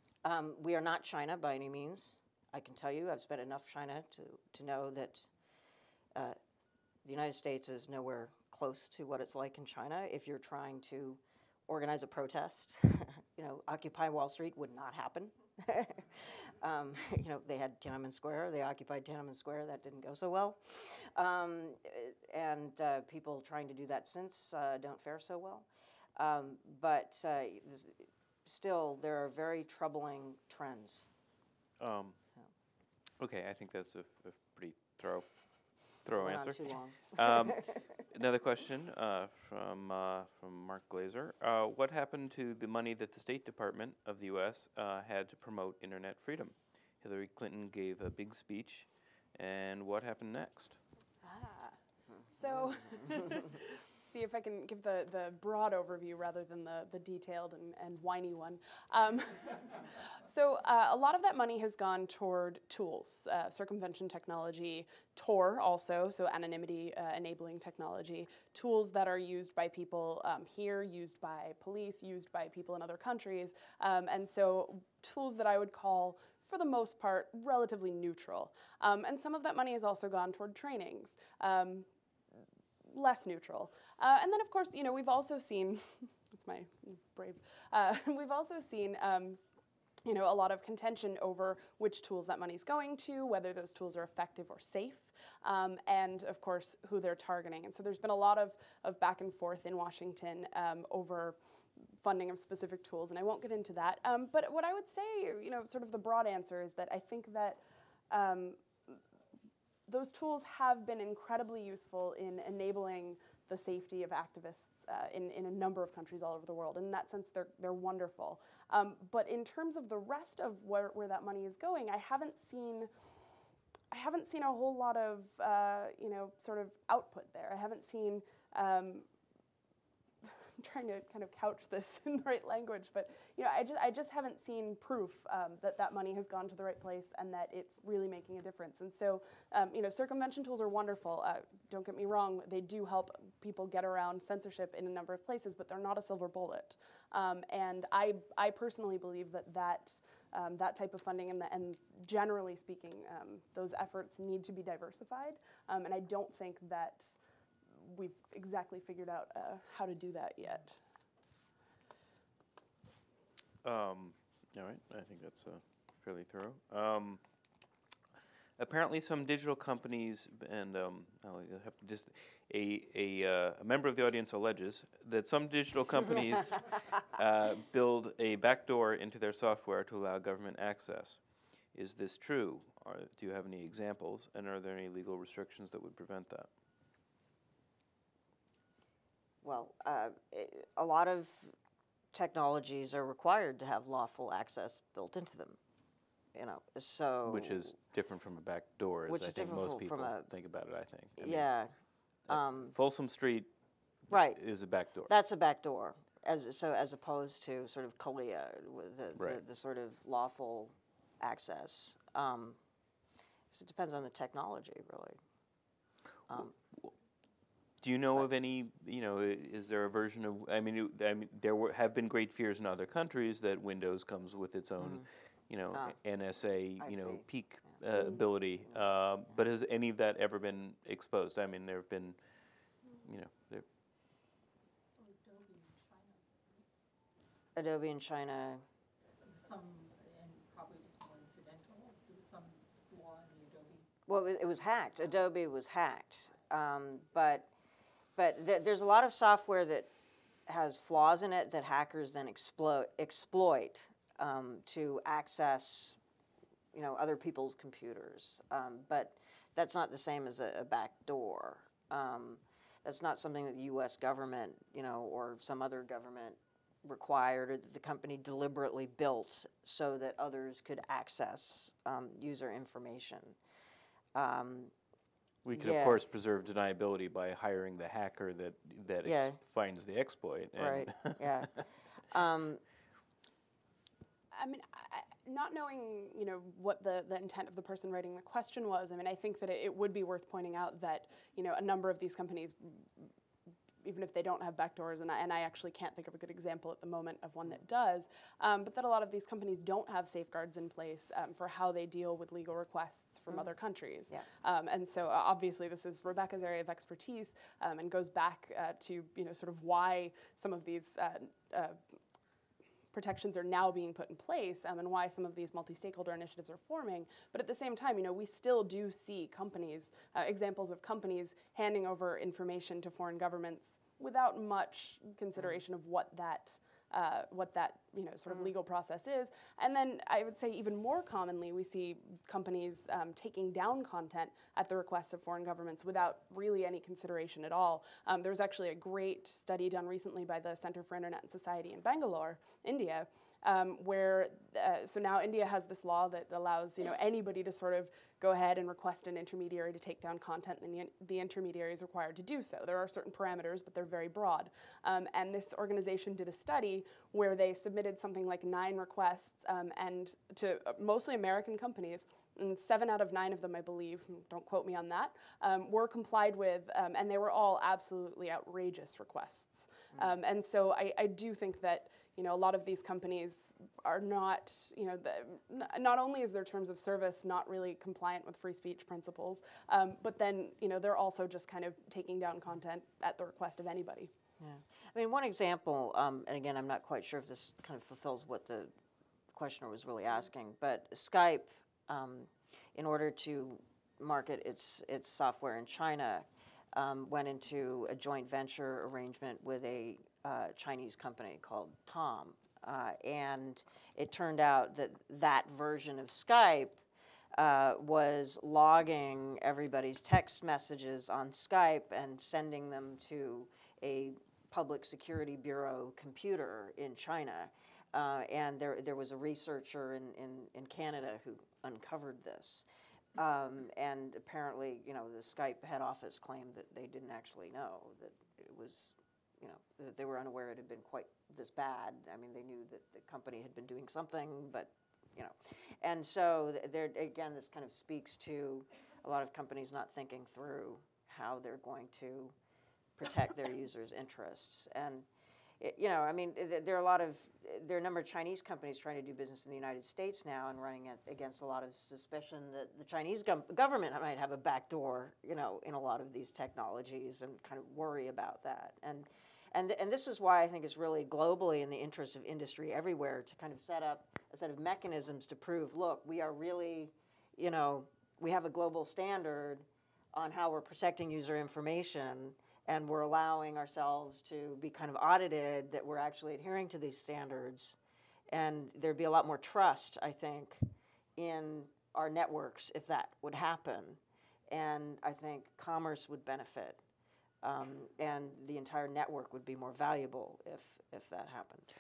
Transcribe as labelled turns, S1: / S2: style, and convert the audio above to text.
S1: um, we are not China by any means. I can tell you, I've spent enough China to, to know that uh, the United States is nowhere close to what it's like in China. If you're trying to organize a protest, you know, Occupy Wall Street would not happen. um, you know, they had Tiananmen Square, they occupied Tiananmen Square, that didn't go so well. Um, and uh, people trying to do that since uh, don't fare so well. Um, but uh, still, there are very troubling trends.
S2: Um, okay, I think that's a, a pretty thorough, thorough
S1: Went
S2: answer.
S1: on too long.
S2: Um, another question uh, from uh, from Mark Glaser: uh, What happened to the money that the State Department of the U.S. Uh, had to promote internet freedom? Hillary Clinton gave a big speech, and what happened next?
S3: Ah. So, see if I can give the, the broad overview rather than the, the detailed and, and whiny one. Um, so, uh, a lot of that money has gone toward tools, uh, circumvention technology, Tor also, so anonymity uh, enabling technology, tools that are used by people um, here, used by police, used by people in other countries. Um, and so, tools that I would call for the most part, relatively neutral. Um, and some of that money has also gone toward trainings, um, less neutral. Uh, and then, of course, you know, we've also seen, that's my brave, uh, we've also seen, um, you know, a lot of contention over which tools that money's going to, whether those tools are effective or safe, um, and of course, who they're targeting. And so there's been a lot of, of back and forth in Washington um, over funding of specific tools, and I won't get into that. Um, but what I would say, you know, sort of the broad answer is that I think that um, those tools have been incredibly useful in enabling the safety of activists uh, in, in a number of countries all over the world. In that sense, they're, they're wonderful. Um, but in terms of the rest of where, where that money is going, I haven't seen. I haven't seen a whole lot of, uh, you know, sort of output there. I haven't seen um, trying to kind of couch this in the right language, but you know, I just I just haven't seen proof um, that that money has gone to the right place and that it's really making a difference. And so, um, you know, circumvention tools are wonderful. Uh, don't get me wrong; they do help people get around censorship in a number of places, but they're not a silver bullet. Um, and I I personally believe that that. Um, that type of funding and, the, and generally speaking, um, those efforts need to be diversified. Um, and I don't think that we've exactly figured out uh, how to do that yet.
S2: Um, all right, I think that's uh, fairly thorough. Um, apparently, some digital companies, and um, I'll have to just a a, uh, a member of the audience alleges that some digital companies uh, build a backdoor into their software to allow government access. Is this true? Or do you have any examples? And are there any legal restrictions that would prevent that?
S1: Well, uh, a lot of technologies are required to have lawful access built into them. You know, so
S2: Which is different from a backdoor, as
S1: Which
S2: I
S1: is
S2: think
S1: different
S2: most people
S1: a-
S2: think about it. I think. I
S1: yeah,
S2: uh,
S1: um,
S2: Folsom Street
S1: right.
S2: is a back door.
S1: That's a backdoor, as so as opposed to sort of with the,
S2: Right.
S1: the, the sort of lawful access. Um, so it depends on the technology, really. Um,
S2: Do you know of any? You know, is there a version of? I mean, it- I mean, there were, have been great fears in other countries that Windows comes with its own, you know,
S1: Ah,
S2: NSA,
S1: I
S2: you know,
S1: see.
S2: peak uh, ability. Uh, but has any of that ever been exposed? I mean, there have been, you know, there,
S1: Adobe in China,
S4: some, and probably was more incidental, there was some flaw in the Adobe.
S1: well, it was, it was hacked. Adobe was hacked, um, but but th- there's a lot of software that has flaws in it that hackers then exploit exploit um, to access, you know, other people's computers. Um, but that's not the same as a, a backdoor. Um, that's not something that the U.S. government, you know, or some other government required or that the company deliberately built so that others could access um, user information.
S2: We could
S1: Yeah.
S2: of course preserve deniability by hiring the hacker that that
S1: Yeah.
S2: ex- finds the exploit. And
S1: right. yeah. Um,
S3: I mean, I, I- not knowing, you know, what the, the intent of the person writing the question was, I mean, I think that it, it would be worth pointing out that, you know, a number of these companies even if they don't have backdoors, and I, and I actually can't think of a good example at the moment of one that does, um, but that a lot of these companies don't have safeguards in place um, for how they deal with legal requests from other countries.
S1: Yeah.
S3: Um, and so uh, obviously this is Rebecca's area of expertise um, and goes back uh, to you know sort of why some of these uh, uh, protections are now being put in place um, and why some of these multi-stakeholder initiatives are forming. But at the same time, you know, we still do see companies, uh, examples of companies handing over information to foreign governments without much consideration of what that uh, what that you know sort of legal process is. And then I would say even more commonly, we see companies um, taking down content at the request of foreign governments without really any consideration at all. Um, there was actually a great study done recently by the Center for Internet and Society in Bangalore, India, um, where uh, so now India has this law that allows you know anybody to sort of go ahead and request an intermediary to take down content, and the, the intermediary is required to do so. There are certain parameters, but they're very broad. Um, and this organization did a study where they submitted something like nine requests, um, and to uh, mostly American companies. And seven out of nine of them, I believe, don't quote me on that, um, were complied with, um, and they were all absolutely outrageous requests. Um, and so I, I do think that you know, a lot of these companies are not, you know, the, not only is their terms of service not really compliant with free speech principles, um, but then, you know, they're also just kind of taking down content at the request of anybody.
S1: Yeah. I mean, one example, um, and again, I'm not quite sure if this kind of fulfills what the questioner was really asking, but Skype, um, in order to market its, its software in China, um, went into a joint venture arrangement with a uh, Chinese company called Tom. Uh, and it turned out that that version of Skype uh, was logging everybody's text messages on Skype and sending them to a public security bureau computer in China. Uh, and there, there was a researcher in, in, in Canada who uncovered this. Um, and apparently, you know, the Skype head office claimed that they didn't actually know that it was, you know, that they were unaware it had been quite this bad. I mean, they knew that the company had been doing something, but, you know, and so there again, this kind of speaks to a lot of companies not thinking through how they're going to protect their users' interests. And it- you know, I mean, there are a lot of there are a number of Chinese companies trying to do business in the United States now and running against a lot of suspicion that the Chinese gov- government might have a backdoor, you know, in a lot of these technologies and kind of worry about that. And and th- and this is why I think it's really globally in the interest of industry everywhere to kind of set up a set of mechanisms to prove, look, we are really, you know, we have a global standard on how we're protecting user information and we're allowing ourselves to be kind of audited that we're actually adhering to these standards. And there'd be a lot more trust i think in our networks if that would happen. And i think commerce would benefit um, and the entire network would be more valuable if if that happened